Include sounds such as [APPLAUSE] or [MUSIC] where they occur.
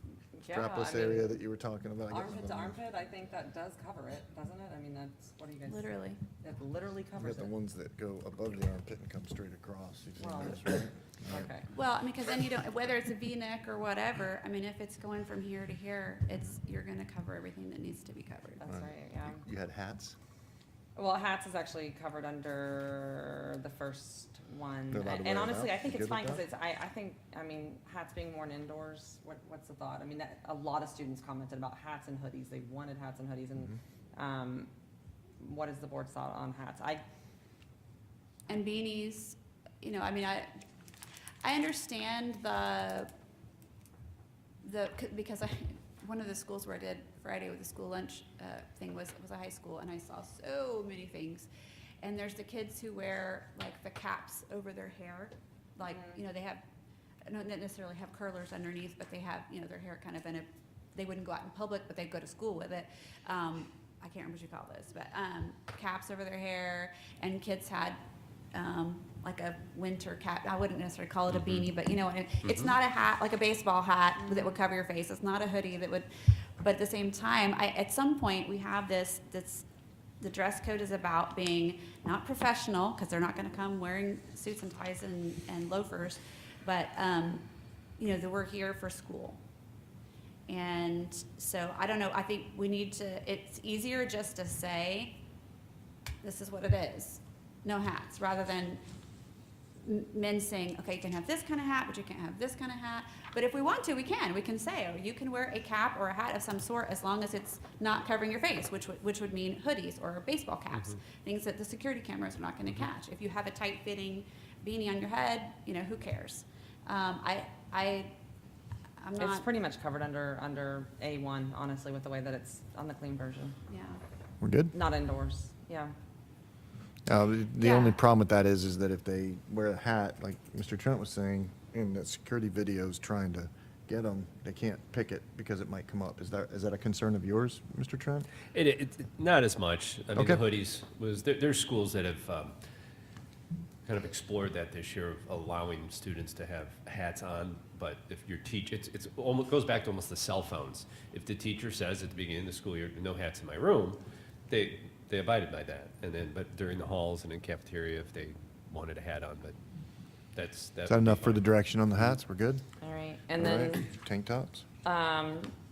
Yeah, strapless I mean, area that you were talking about? I Armpit guess. to armpit, I think that does cover it, doesn't it? I mean, that's, what do you guys? Literally. It literally You got covers the it. ones that go above the armpit and come straight across. You've seen Well, those, right? Okay. Well, I mean, because then you don't, whether it's a V-neck or whatever, I mean, if it's going from here to here, it's, you're gonna cover everything that needs to be covered. That's right, yeah. You had hats? Well, hats is actually covered under the first one. They're allowed to And- wear And it honestly, out? I think You it's good with fine because that? it's, I, I think, I mean, hats being worn indoors, what, what's the thought? I mean, that, a lot of students commented about hats and hoodies. They wanted hats and hoodies Mm-hmm. and, um, what is the board's thought on hats? I, And beanies, you know, I mean, I, I understand the, the, c- because I, [LAUGHS] one of the schools where I did Friday with the school lunch, uh, thing was, was a high school, and I saw so many things. And there's the kids who wear, like, the caps over their hair, like, you know, they have, not necessarily have curlers underneath, but they have, you know, their hair kind of in a, they wouldn't go out in public, but they'd go to school with it. Um, I can't remember what you call those, but, um, caps over their hair, and kids had, um, like a winter cap, I wouldn't necessarily call it a beanie, but you know, what I- it's not a hat, like a baseball hat that would cover your face, it's not a hoodie that would, but at the same time, I, at some point, we have this, this, the dress code is about being not professional, because they're not gonna come wearing suits and ties and, and loafers, but, um, you know, that we're here for school. And so, I don't know, I think we need to, it's easier just to say, this is what it is, no hats, rather than m- men saying, okay, you can have this kind of hat, but you can't have this kind of hat. But if we want to, we can, we can say, oh, you can wear a cap or a hat of some sort as long as it's not covering your face, which would, which would mean hoodies or baseball caps, Mm-hmm. things that the security cameras are not gonna catch. If you have a tight-fitting beanie on your head, you know, who cares? Um, I, I, I'm it's not, pretty much covered under, under A one, honestly, with the way that it's on the clean version. yeah, We're good? Not indoors, yeah. Uh, the- The only Yeah. problem with that is, is that if they wear a hat, like Mr. Trent was saying, in the security videos trying to get them, they can't pick it because it might come up. Is that, is that a concern of yours, Mr. Trent? It, it, it- not as much. I mean, the Okay. hoodies was, there, there's schools that have, um, kind of explored that this year, of allowing students to have hats on, but if your teach, it's, it's almost, goes back to almost the cell phones. If the teacher says at the beginning of the school year, no hats in my room, they, they abided by that. And then, but during the halls and in cafeteria, if they wanted a hat on, but that's, that's. Is that enough for the direction on the hats? We're good? All right, and All right. then Tank tops? Um,